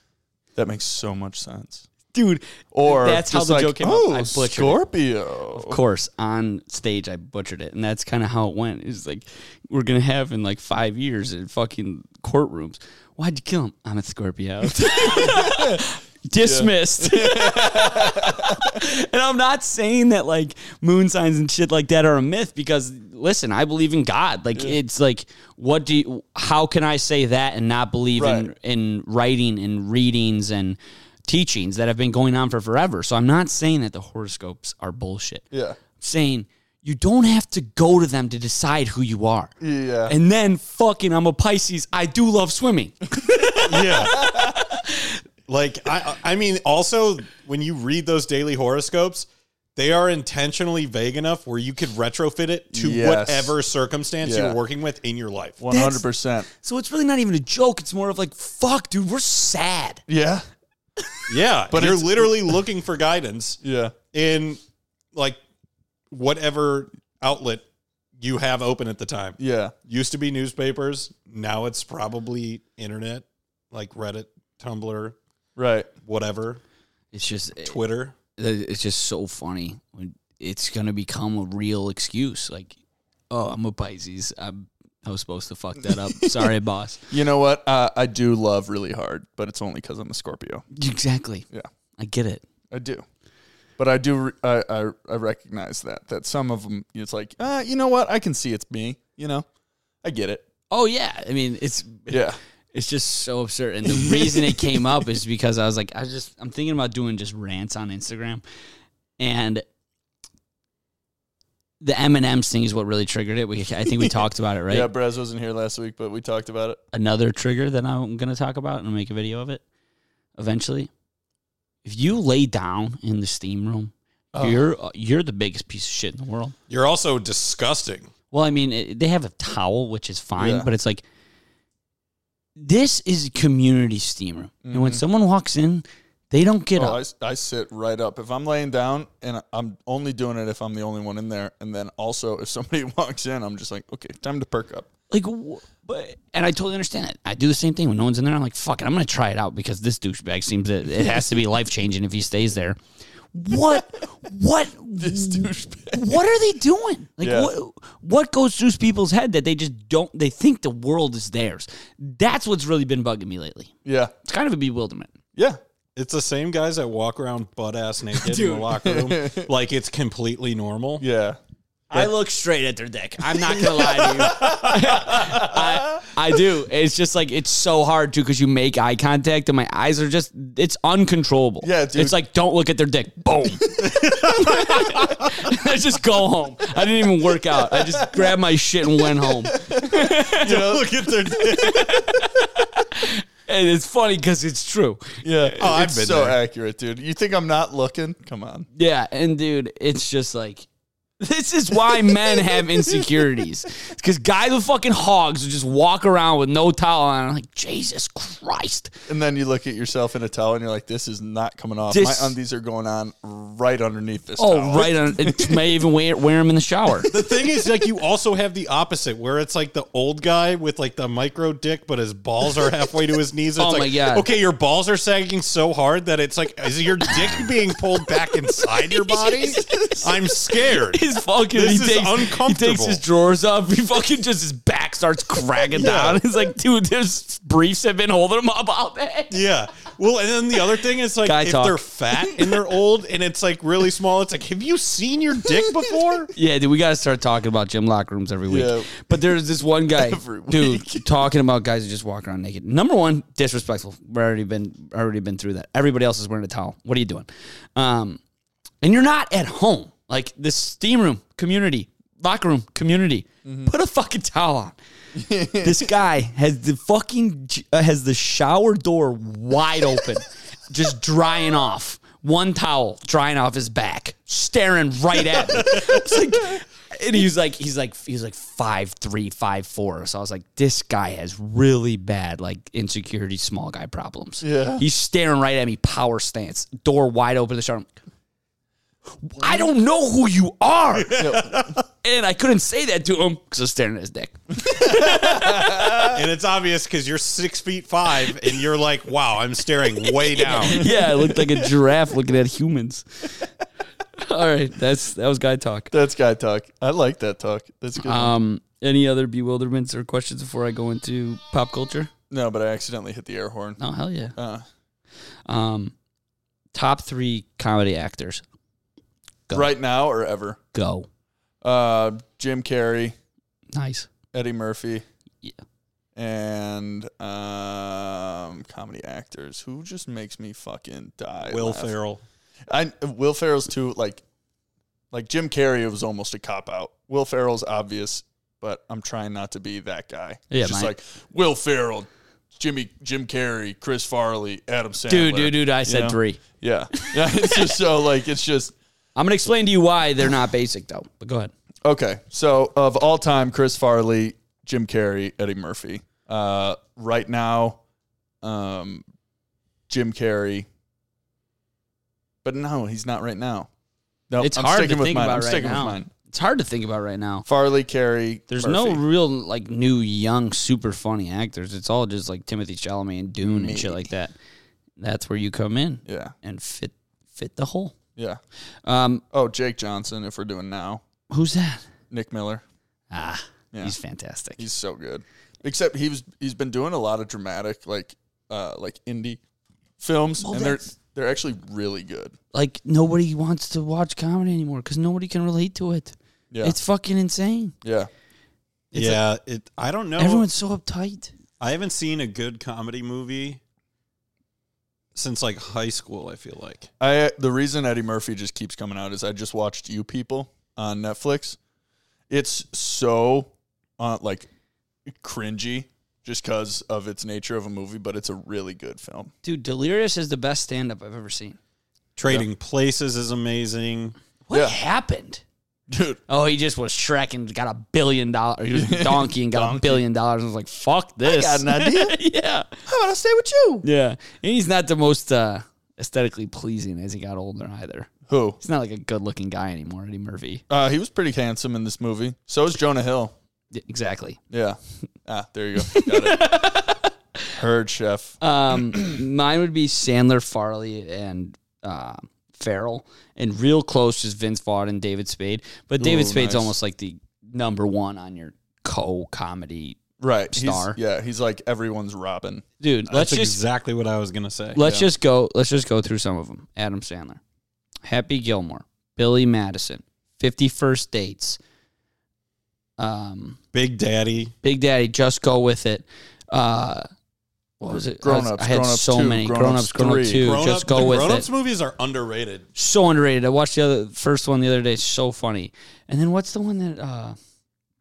that makes so much sense, dude. or that's how just the like, joke came Oh, up. I butchered it. Scorpio. of course, on stage I butchered it, and that's kind of how it went. It's like we're gonna have in like five years in fucking courtrooms. Why'd you kill him? I'm a Scorpio. Dismissed. and I'm not saying that like moon signs and shit like that are a myth because listen, I believe in God. Like it's like what do you, how can I say that and not believe in Right. in writing and readings and teachings that have been going on for forever. So I'm not saying that the horoscopes are bullshit. Yeah. I'm saying you don't have to go to them to decide who you are. Yeah. And then fucking I'm a Pisces. I do love swimming. yeah. Like I I mean also when you read those daily horoscopes, they are intentionally vague enough where you could retrofit it to Yes. whatever circumstance Yeah. you're working with in your life. One hundred percent. So it's really not even a joke. It's more of like, fuck, dude, we're sad. Yeah. Yeah. But you're it's- literally looking for guidance Yeah. in like whatever outlet you have open at the time. Yeah. Used to be newspapers, now it's probably internet, like Reddit, Tumblr, Right. whatever, It's just Twitter. it's just so funny. when It's gonna become a real excuse. Like, oh, I'm a Pisces. I'm I was supposed to fuck that up. Sorry, boss. You know what? Uh, I do love really hard, but it's only because I'm a Scorpio. Exactly. Yeah. I get it. I do. But I do. re- I, I I recognize that that some of them. It's like, uh, you know what? I can see it's me. You know, I get it. Oh yeah. I mean, it's Yeah. It's just so absurd. And the reason it came up is because I was like, I just, I'm thinking about doing just rants on Instagram. And the M&M's thing is what really triggered it. We, I think we talked about it, right? Yeah, Brez wasn't here last week, but we talked about it. Another trigger that I'm going to talk about and I'll make a video of it eventually. If you lay down in the steam room, you're, you're the biggest piece of shit in the world. You're also disgusting. Well, I mean, it, they have a towel, which is fine, Yeah. but it's like this is a community steam room, and when someone walks in, they don't get Mm-hmm. Oh, I, up. s- I sit right up. If I'm laying down, and I'm only doing it if I'm the only one in there, and then also if somebody walks in, I'm just like, okay, time to perk up. like, wh- but and I totally understand it. I do the same thing when no one's in there. I'm like, fuck it, I'm gonna try it out because this douchebag seems that it has to be life changing if he stays there. What? What? This douchebag. What are they doing? Like Yeah. what what goes through people's head that they just don't they think the world is theirs. That's what's really been bugging me lately. Yeah, It's kind of a bewilderment. yeah. It's the same guys that walk around butt ass naked in the locker room like it's completely normal. Yeah. I look straight at their dick. I'm not gonna lie to you. I, I do. It's just like it's so hard too because you make eye contact and my eyes are just it's uncontrollable. Yeah, dude. It's like don't look at their dick. Boom. I just go home. I didn't even work out. I just grabbed my shit and went home. Look at their And it's funny because it's true. Yeah. Oh, I've it's been so there. accurate, dude. You think I'm not looking? Come on. Yeah, and dude, it's just like this is why men have insecurities. Because guys with fucking hogs who just walk around with no towel on, I'm like, Jesus Christ. And then you look at yourself in a towel and you're like, this is not coming off. This- My undies are going on right underneath this Oh, towel. right on. It may even wear, wear them in the shower. The thing is, like, you also have the opposite, where it's like the old guy with like the micro dick, but his balls are halfway to his knees. It's Oh like, my God. okay, your balls are sagging so hard that it's like, is your dick being pulled back inside your body? I'm scared. He's fucking. This he is takes, He takes uncomfortable. his drawers up. He fucking just his back starts cracking down. He's like, dude, those briefs have been holding him up all day. Yeah. Well, and then the other thing is like Guy if talk. they're fat and they're old and it's like really small, it's like, have you seen your dick before? Yeah, dude, we gotta start talking about gym locker rooms every week. Yeah. But there's this one guy, Every dude, talking about guys who just walk around naked. Number one, disrespectful. We've already been already been through that. Everybody else is wearing a towel. What are you doing? Um, and you're not at home. Like this steam room community, locker room community. Mm-hmm. Put a fucking towel on. this guy has the fucking uh, has the shower door wide open, just drying off. One towel drying off his back, staring right at me. It's like, and he's like, he's like, he's like five three, five four. So I was like, this guy has really bad like insecurity, small guy problems. Yeah. he's staring right at me, power stance, door wide open. The shower. I'm like, I don't know who you are, and I couldn't say that to him because I was staring at his dick. And it's obvious because you're six feet five and you're like, wow, I'm staring way down. yeah, I looked like a giraffe looking at humans. All right, that's that was guy talk. That's guy talk. I like that talk. That's good. Um, any other bewilderments or questions before I go into pop culture? no, but I accidentally hit the air horn. Oh hell yeah. Uh, Um, top three comedy actors. Go. right now or ever? Go. Uh, Jim Carrey, Nice. Eddie Murphy. Yeah. And um, comedy actors who just makes me fucking die. Will laughing. Ferrell. I Will Ferrell's too like like Jim Carrey was almost a cop out. Will Ferrell's obvious, but I'm trying not to be that guy. Yeah, just mine- like Will Ferrell, Jimmy Jim Carrey, Chris Farley, Adam Sandler. Dude, dude, dude. I you said know? three. Yeah, yeah. It's just so like it's just I'm gonna explain to you why they're not basic though. But go ahead. okay. So of all time, Chris Farley, Jim Carrey, Eddie Murphy. Uh, right now, um, Jim Carrey. But no, he's not right now. No, It's I'm hard to sticking with think mine. about I'm right sticking with now. mine. It's hard to think about right now. Farley, Carey. There's Murphy. no real like new young super funny actors. It's all just like Timothy Chalamet and Dune and shit like that. That's where you come in Yeah, and fit fit the hole. yeah. Um, Oh, Jake Johnson. If we're doing now, who's that? Nick Miller. Ah, Yeah. he's fantastic. He's so good. Except he was he's been doing a lot of dramatic like uh like indie films, and they're they're actually really good. like nobody wants to watch comedy anymore because nobody can relate to it. Yeah, It's fucking insane. yeah. yeah. it, I don't Oh. know. Everyone's so uptight. I haven't seen a good comedy movie since like high school, I feel like. I uh, the reason Eddie Murphy just keeps coming out is I just watched You People on Netflix. It's so uh, like cringy just because of its nature of a movie, but it's a really good film. Dude, Delirious is the best stand up I've ever seen. Trading Places is amazing. What Yeah. happened? Dude, Oh, he just was Shrek and got a billion dollars. He was a donkey and got a billion dollars. and was like, fuck this. got an idea. yeah. how about I stay with you? Yeah. And he's not the most uh, aesthetically pleasing as he got older either. Who? He's not like a good looking guy anymore, Eddie Murphy. Uh, he was pretty handsome in this movie. So is Jonah Hill. Yeah, exactly. Yeah. Ah, there you go. Got it. Heard, chef. Um, mine would be Sandler, Farley, and uh, Farrell, and real close is Vince Vaughn and David Spade. But David Ooh, Spade's nice. almost like the number one on your co comedy right he's- star. yeah, he's like everyone's Robin. Dude, let's That's just exactly what I was gonna say. let's just go let's just go through some of them. Adam Sandler, Happy Gilmore, Billy Madison, 51st Dates. Um Big Daddy. Big Daddy, just go with it. Uh, what was it? Grown I was- Ups, I had Grown Ups so 2, many Grown grown Ups ups, grown up 3. two. Grown just up, go the with grown-ups it. movies are underrated. So underrated. I watched the other first one the other day. So funny. And then what's the one that uh,